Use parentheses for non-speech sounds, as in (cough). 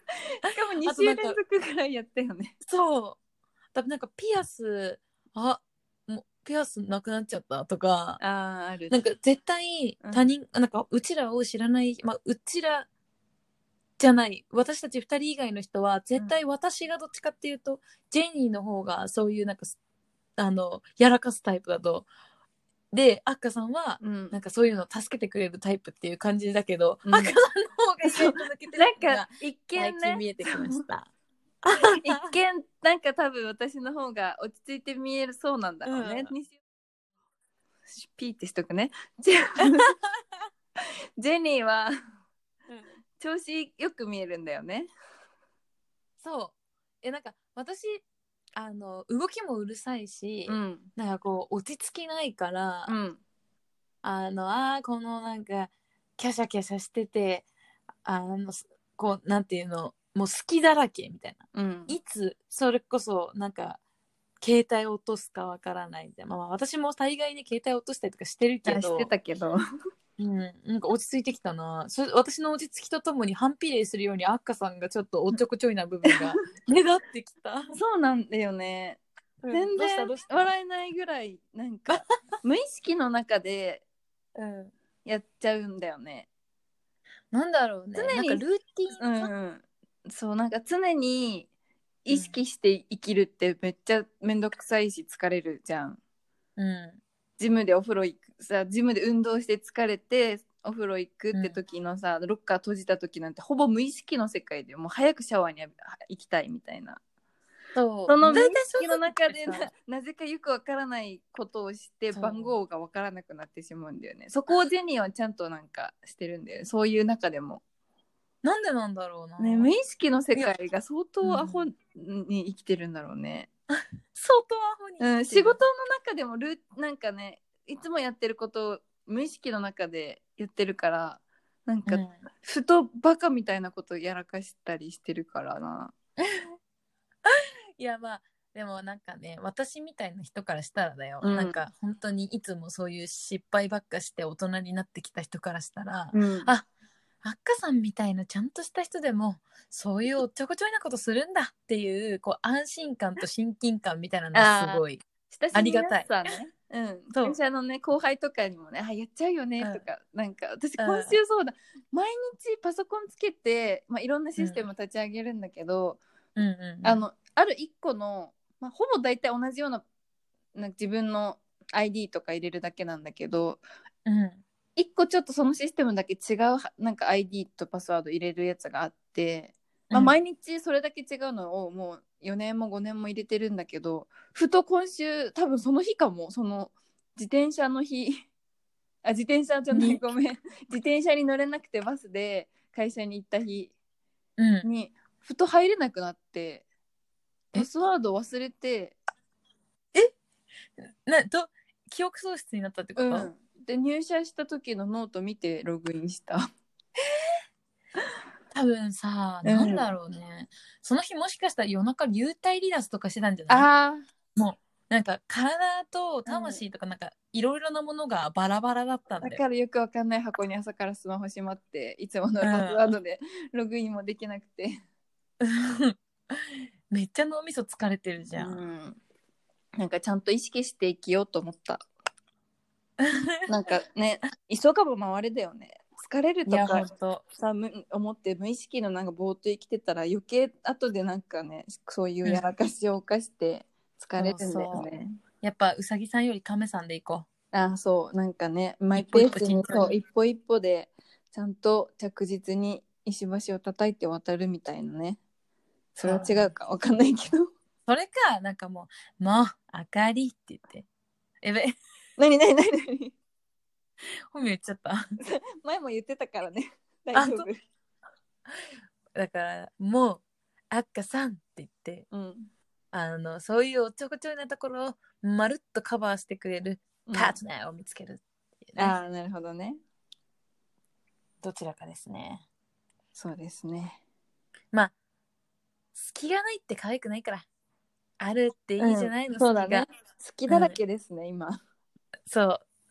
2と週連なんか続ぐらいやったよねそうだってなんかピアスあもうピアスなくなっちゃったとかあああるなんか絶対うん他人、なんかうちらを知らない、まあ、うちらじゃない私たち2人以外の人は絶対私がどっちかっていうと、ジェニーの方がそういうなんかすあのやらかすタイプだとでアッカさんはうんなんかそういうの助けてくれるタイプっていう感じだけど、うん赤さんの方が全部抜けてるなんのがか一最見近ね見えてき (laughs) ました。一見なんか多分私の方が落ち着いて見えるそうなんだろうね、うにしピーってしと (laughs) くねジェジェニーは調子よく見えるんだよねそうえなんか私あの動きもうるさいし、んなんかこう落ち着きないから、うんあのあーこのなんかキャシャキャシャしててあのすこうなんていうのもう好きだらけみたいなうんいつそれこそなんか携帯落とすかわからないみたいな、まあ、私も大概に携帯落としたりとかしてるけあ知どってたけどうん、なんか落ち着いてきたなそれ私の落ち着きとともに反比例するようにアッカさんがちょっとおっちょこちょいな部分 (laughs) が目立ってきたそうなんだよね全どう然したどうした笑えないぐらいなんか無意識の中でうん、やっちゃうんだよねなんだろうね常になんかルーティうンん化、うんそうなんか常に意識して生きるってめっちゃめんどくさいし疲れるじゃんうんジムでお風呂行くさジムで運動して疲れてお風呂行くって時のさ、ロッカー閉じた時なんてほぼ無意識の世界でもう早くシャワーに浴び行きたいみたいなそうその無意大体そう識の中でなさ (laughs) なぜかよくわからないことをしてそう番号がわからなくなってしまうんだよねそこをジェニーはちゃんとなんかしてるんだよねそういう中でも、なんでなんだろうな、ね、無意識の世界が相いや当アホに生きてるんだろうね、相当アホにう生ん、きて仕る事の中でもルーなんかねいつもやってることを無意識の中でやってるからなんか、うんふとバカみたいなことやらかしたりしてるからないやまあでもなんかね私みたいな人からしたらだよ、うんなんか本当にいつもそういう失敗ばっかして大人になってきた人からしたら、うんああっかさんみたいなちゃんとした人でもそういうおっちょこちょいなことするんだっていうこう安心感と親近感みたいなのがすごい親しあみりやがすたさいねうん、そう会社のね後輩とかにもね「あやっちゃうよね」とか、なんか私うん今週そうだ、毎日パソコンつけて、まあ、いろんなシステム立ち上げるんだけど、うんうんうんあのある一個の、まあ、ほぼ大体同じようななんか自分の ID とか入れるだけなんだけどうん一個ちょっとそのシステムだけ違うはなんか ID とパスワード入れるやつがあって、まあ、うん毎日それだけ違うのをもう4年も5年も入れてるんだけどふと今週多分その日かもその自転車の日あ自転車じゃないねごめん自転車に乗れなくてバスで会社に行った日うん (laughs) にふと入れなくなってえパスワード忘れて、など記憶喪失になったってこと、うん、で入社した時のノート見てログインした。多分さうんなんだろうね、その日もしかしたら夜中幽体離脱とかしてたんじゃないあなんか体と魂とかなんかいろいろなものがバラバラだったんだだよ。からよくわかんない箱に朝からスマホしまっていつものパスワードで (laughs) ログインもできなくて、 (laughs) めっちゃ脳みそ疲れてるじゃ。うんんなんかちゃんと意識して生きようと思ったなんかね (laughs) 急がば回れだよね疲れる (laughs) いとやほんかと。さむ思って無意識のなんかぼーっと生きてたら余計後でなんかねそういうやらかしを犯して疲れるんだよね、やっぱうさぎさんよりカメさんでいこあーそうなんかねマイペースに一そ歩一歩慎重にう一歩一歩でちゃんと着実に石橋を叩いて渡るみたいなねそれは違うかわかんないけどう。それかなんかもう「もうあかり」って言って。えべ (laughs) 何何何何本名言っちゃった。 (laughs) 前も言ってたからね大あ丈夫だからもう「あっかさん」って言ってうんあのそういうおっちょこちょいなところをまるっとカバーしてくれるうんパートナーを見つけるっていうね、ああなるほどねどちらかですねそうですね。まあ隙がないって可愛くないからあるっていいじゃないの、うんそうだ隙がね好きだらけですね、今。そう